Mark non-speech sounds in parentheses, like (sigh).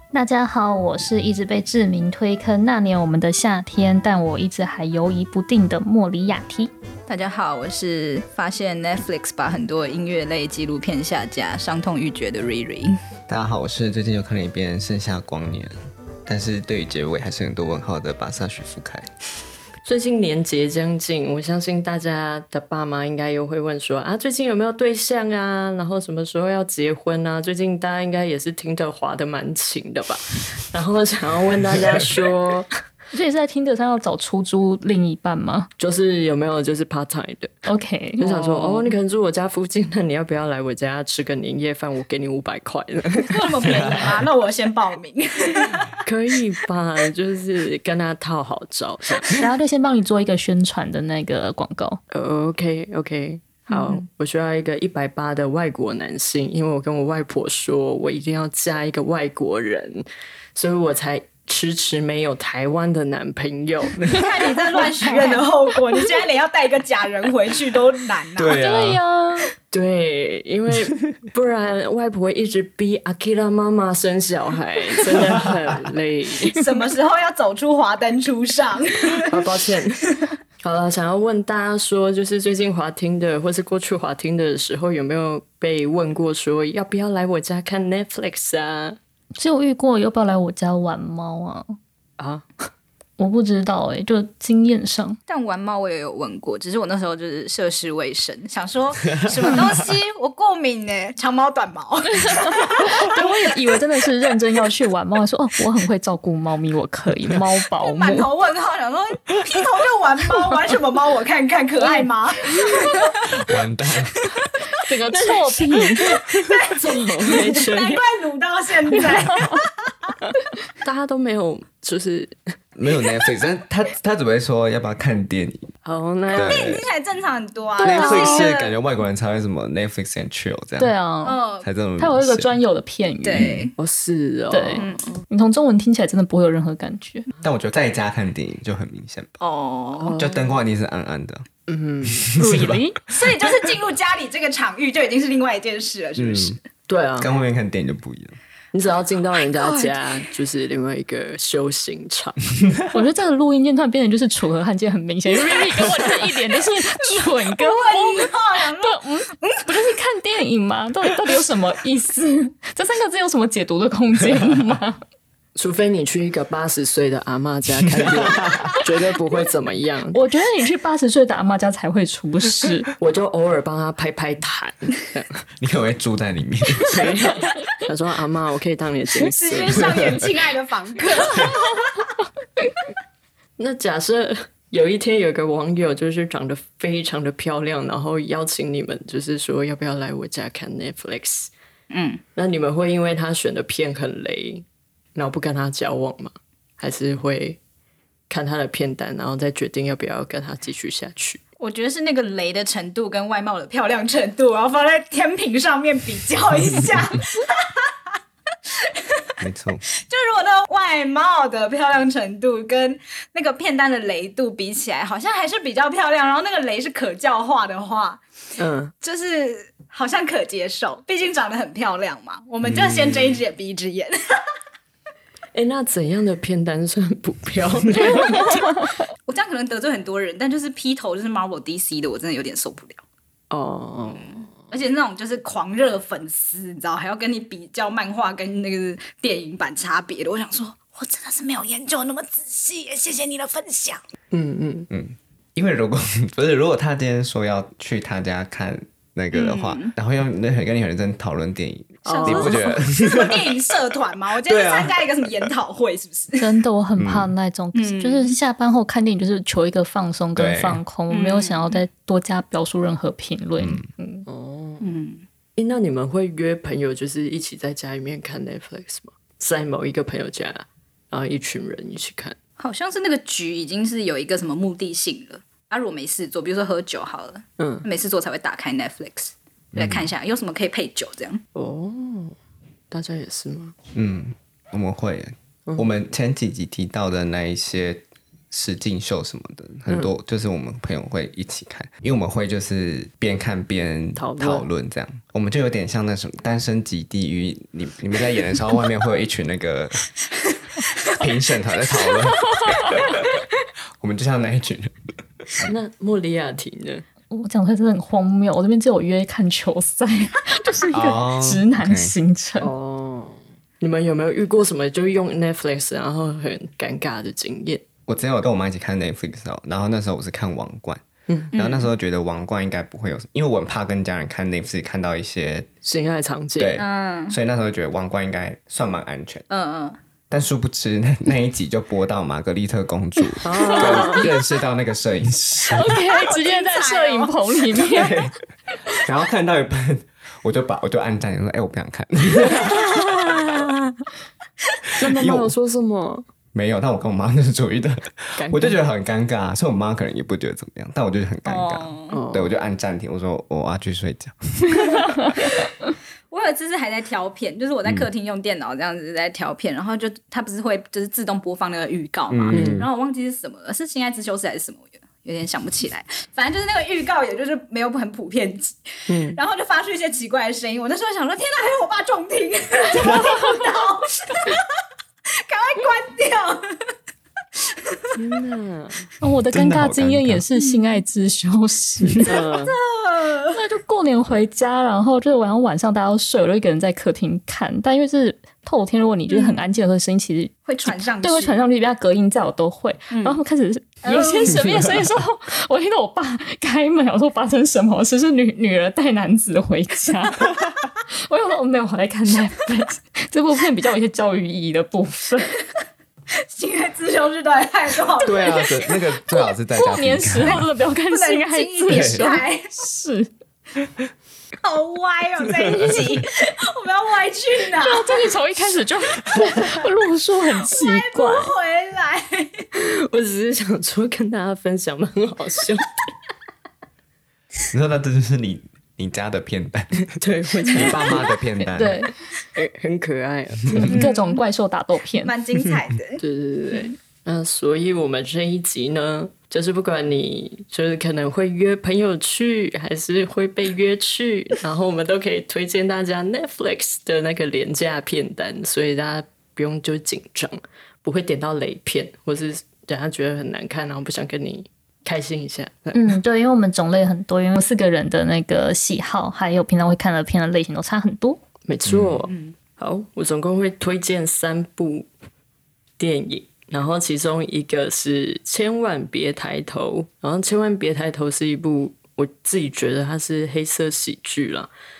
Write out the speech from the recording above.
大家好，我是一直被志明推坑那年我们的夏天，但我一直还犹疑不定的莫里亚蒂。大家好，我是发现 Netflix 把很多音乐类纪录片下架，伤痛欲绝的瑞瑞。大家好，我是最近又看了一遍《盛夏光年》。但是对于结尾还是很多问号的把萨许富凯。最近年节将近，我相信大家的爸妈应该又会问说啊，最近有没有对象啊？然后什么时候要结婚啊？最近大家应该也是听得滑的蛮勤的吧？然后想要问大家说，所以是在听得上要找出租另一半吗就是有没有就是 part time 的？？OK，就想说哦，你可能住我家附近，那你要不要来我家吃个年夜饭？我给你五百块，这么便宜吗？(laughs) 那我先报名。(laughs) 可以吧？就是跟他套好招。然后就先帮你做一个宣传的那个广告。OK OK，好，我需要一个一百八的外国男性，因为我跟我外婆说，我一定要嫁一个外国人，所以我才迟迟没有台湾的男朋友。(laughs) 看你这乱许愿的后果，你现在连要带一个假人回去都难啊。对对呀、对，因为 (laughs) 不然外婆一直逼阿 k i r a 妈妈生小孩，真的很累。(laughs) 什么时候要走出华灯初上？好，抱歉。好了，想要问大家说，就是最近滑听的，或是过去滑听的时候，有没有被问过说要不要来我家看 Netflix 啊？只有遇过要不要来我家玩猫啊？啊，我不知道哎、就经验上，但玩猫我也有问过，只是我那时候就是涉世未深，想说 (laughs) 什么东西我过敏呢？(laughs) 长毛短毛。(laughs) 对我也以为真的是认真要去玩猫，说哦，我很会照顾猫咪，我可以猫保姆。满头问号，想说劈头就玩猫，玩什么猫？我看看可爱吗？完蛋，整个错评，怎么没成难怪撸到现在。大家都没有，就是没有 Netflix，但他他只会说要不要看电影。哦那对听起来正常很多啊。，Netflix 是感觉外国人才会什么 Netflix and chill 这样，对，啊，嗯，才这么明显。它有一个专有的片语，对，哦是哦，对，你从中文听起来真的不会有任何感觉。但我觉得在家看电影就很明显吧，哦，就灯光一定是暗暗的。嗯，Really？(laughs) 所以就是进入家里这个场域就已经是另外一件事了，是不是？对啊，跟外面看电影就不一样。你只要进到人家家，就是另外一个修行场。(laughs) 我觉得这个录音间突然变成就是楚河汉界很明显，(laughs) Really 跟我就是一点就是蠢跟 (laughs) 懵。对，嗯嗯，不就是看电影吗？到底到底有什么意思？这三个字有什么解读的空间吗？除非你去一个八十岁的阿嬷家看电影，(laughs) 绝对不会怎么样。我觉得你去八十岁的阿妈家才会出事。(laughs) 我就偶尔帮他拍拍痰。(laughs) 你可能会住在里面，他说：“阿妈，我可以当你的直。接上演亲爱的房客。”那假设有一天有个网友就是长得非常的漂亮，然后邀请你们，就是说要不要来我家看 Netflix？嗯，那你们会因为他选的片很雷，然后不跟他交往吗？还是会看他的片单，然后再决定要不要跟他继续下去？我觉得是那个雷的程度跟外貌的漂亮程度，然后放在天平上面比较一下。(laughs) 没错。就如果那个外貌的漂亮程度跟那个片单的雷度比起来，好像还是比较漂亮。然后那个雷是可教化的话，嗯，就是好像可接受，毕竟长得很漂亮嘛。我们就先睁一只眼闭一只眼。哎、那怎样的片单算不漂亮？(laughs) (laughs) 我这样可能得罪很多人，但就是劈头就是 Marvel DC 的，我真的有点受不了。哦，而且那种就是狂热粉丝，你知道，还要跟你比较漫画跟那个电影版差别的，我想说，我真的是没有研究那么仔细，谢谢你的分享。嗯嗯嗯，因为如果 (laughs) 不是如果他今天说要去他家看那个的话，然后又那很跟你很认真讨论电影，哦你不觉得？(laughs) 是什么电影社团吗？我今天参加一个什么研讨会，是不是？(laughs) 真的，我很怕那种，就是下班后看电影，就是求一个放松跟放空，我没有想要再多加表述任何评论。嗯，哦，嗯，诶那你们会约朋友就是一起在家里面看 Netflix 吗？在某一个朋友家，然后一群人一起看。好像是那个局已经是有一个什么目的性了。啊，如果没事做，比如说喝酒好了，嗯，没事做才会打开 Netflix 来看一下有什么可以配酒这样。哦，大家也是吗？嗯，我们会。耶，我们前几集提到的那一些实境秀什么的，很多就是我们朋友会一起看，因为我们会就是边看边讨论。讨论这样，我们就有点像那什么《单身即地狱》，你你们在演的时候，外面会有一群那个 (laughs) 评审团在讨论，(laughs) 我们就像那一群人。(laughs) 那莫里亚蒂呢？我讲出来真的很荒谬。我这边只有约看球赛，(laughs) 就是一个哦直男行程。哦，你们有没有遇过什么就用 Netflix 然后很尴尬的经验？我之前有跟我妈一起看 Netflix 哦，然后那时候我是看《王冠》，嗯，然后那时候觉得《王冠》应该不会有，因为我很怕跟家人看 Netflix 看到一些性爱场景，对，嗯所以那时候觉得《王冠》应该算蛮安全。嗯嗯，但殊不知那 (laughs) 那一集就播到玛格丽特公主，认识到那个摄影师，(laughs) OK，直接在摄影棚里面。(laughs) 然后看到一半，我就把我就按暂停说：“哎、我不想看。那妈因为我妈有说什么？”没有，但我跟我妈那是主意的，我就觉得很尴尬，所以我妈可能也不觉得怎么样，但我就很尴尬。哦对，我就按暂停，我说我要去睡觉。我有一次是还在挑片，就是我在客厅用电脑这样子在挑片，然后就它不是会就是自动播放那个预告嘛，嗯然后我忘记是什么了，是《心爱之修士》还是什么，我有有点想不起来。反正就是那个预告，也就是没有很普遍嗯，(laughs) 然后就发出一些奇怪的声音。我那时候想说，天哪，还有我爸重听，怎么听不到？(laughs) 赶快关掉！天哪！哦我的尴尬经验也是性爱自修室。嗯 (laughs) 那就过年回家，然后就是晚上晚上大家都睡，我就一个人在客厅看。但因为是透天，如果你就是很安静的时候，声音其实会传上去，对会传上去，比较隔音在我都会。然后开始有些神秘的声音说，我听到我爸开门，我说发生什么事？是女女儿带男子回家。(laughs) 我有说我没有，我在看 Netflix (laughs) 这部片比较有一些教育意义的部分。(laughs) 心爱自修室到底太多少？对啊，对，(laughs) 那个最好是在家过年时候真的不要看不能性爱自修，开，是。好歪哦！这一集我们要歪去哪？就真的从一开始就路数很奇怪，回来。我只是想说跟大家分享，蛮好笑。(laughs) 你说那这就是你你家的片单，(laughs) 对，我觉你爸妈的片单，对，很很可爱啊。(laughs) 各种怪兽打斗片。蛮精彩的。(laughs) 对对对对。那所以我们这一集呢，就是不管你就是可能会约朋友去，还是会被约去，然后我们都可以推荐大家 Netflix 的那个廉价片单，所以大家不用就紧张，不会点到雷片，或是等下觉得很难看，然后不想跟你开心一下。嗯，对，因为我们种类很多，因为四个人的那个喜好，还有平常会看的片的类型都差很多。没错，嗯好，我总共会推荐三部电影，然后其中一个是《千万别抬头》，然后《千万别抬头》是一部我自己觉得它是黑色喜剧啦，